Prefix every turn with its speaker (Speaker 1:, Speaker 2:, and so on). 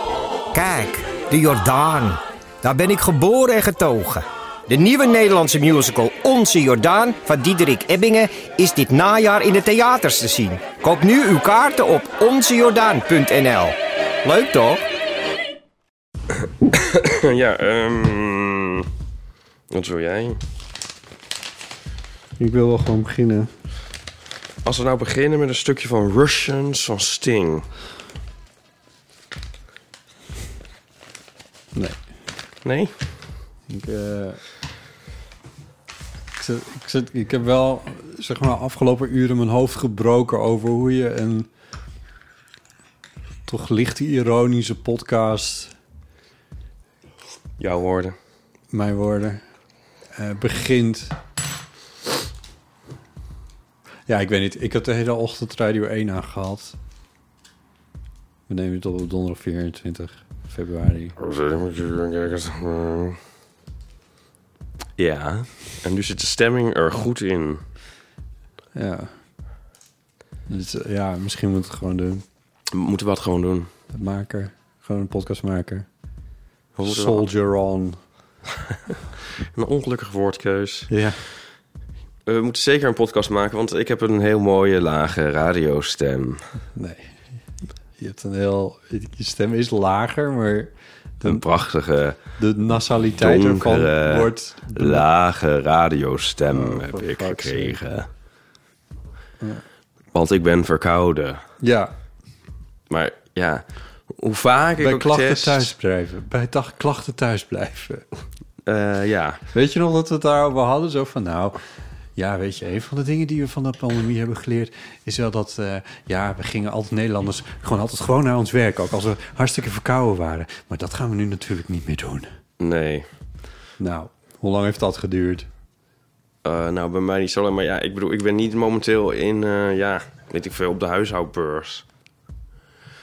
Speaker 1: Kijk, de Jordaan. Daar ben ik geboren en getogen. De nieuwe Nederlandse musical Onze Jordaan van Diederik Ebbingen is dit najaar in de theaters te zien. Koop nu uw kaarten op onzejordaan.nl. Leuk toch?
Speaker 2: Ja, ehm. wat wil jij?
Speaker 3: Ik wil wel gewoon beginnen.
Speaker 2: Als we nou beginnen met een stukje van Russians van Sting.
Speaker 3: Nee.
Speaker 2: Nee?
Speaker 3: Ik, eh, ik, zit, ik, zit, ik heb wel, zeg maar, afgelopen uren mijn hoofd gebroken over hoe je een toch licht ironische podcast,
Speaker 2: Jouw woorden.
Speaker 3: mijn woorden, eh, begint. Ja, ik weet niet. Ik heb de hele ochtend Radio 1 aangehad. We nemen het op op donderdag 24 februari.
Speaker 2: Ja. En nu zit de stemming er goed in.
Speaker 3: Ja. Dus, eh, ja, misschien moet ik het gewoon doen.
Speaker 2: We moeten wat gewoon doen.
Speaker 3: De maker. Gewoon een podcastmaker.
Speaker 2: We moeten
Speaker 3: Soldier on.
Speaker 2: wel- Een ongelukkige woordkeus.
Speaker 3: Ja.
Speaker 2: We moeten zeker een podcast maken, want ik heb een heel mooie lage radiostem.
Speaker 3: Nee. Je hebt een heel... Je stem is lager, maar
Speaker 2: Een prachtige,
Speaker 3: de nasaliteit
Speaker 2: Donkere
Speaker 3: ervan wordt...
Speaker 2: lage radiostem
Speaker 3: Oh,
Speaker 2: heb
Speaker 3: for
Speaker 2: ik
Speaker 3: fuck's
Speaker 2: gekregen. Want ik ben verkouden.
Speaker 3: Ja,
Speaker 2: Maar ja, hoe vaak ik
Speaker 3: bij
Speaker 2: ook
Speaker 3: klachten
Speaker 2: test,
Speaker 3: thuis blijven. Bij dag, klachten thuis blijven.
Speaker 2: eh, ja,
Speaker 3: Weet je nog dat we het daarover hadden? Zo van, nou... Ja, weet je, een van de dingen die we van de pandemie hebben geleerd... is wel dat, eh, ja, we gingen altijd Nederlanders... gewoon altijd gewoon naar ons werk, ook als we hartstikke verkouden waren. Maar dat gaan we nu natuurlijk niet meer doen.
Speaker 2: nee.
Speaker 3: Nou, hoe lang heeft dat geduurd?
Speaker 2: Eh, nou, bij mij niet zo lang. Maar ja, ik bedoel, ik ben niet momenteel in, eh, ja, weet ik veel, op de huishoudbeurs.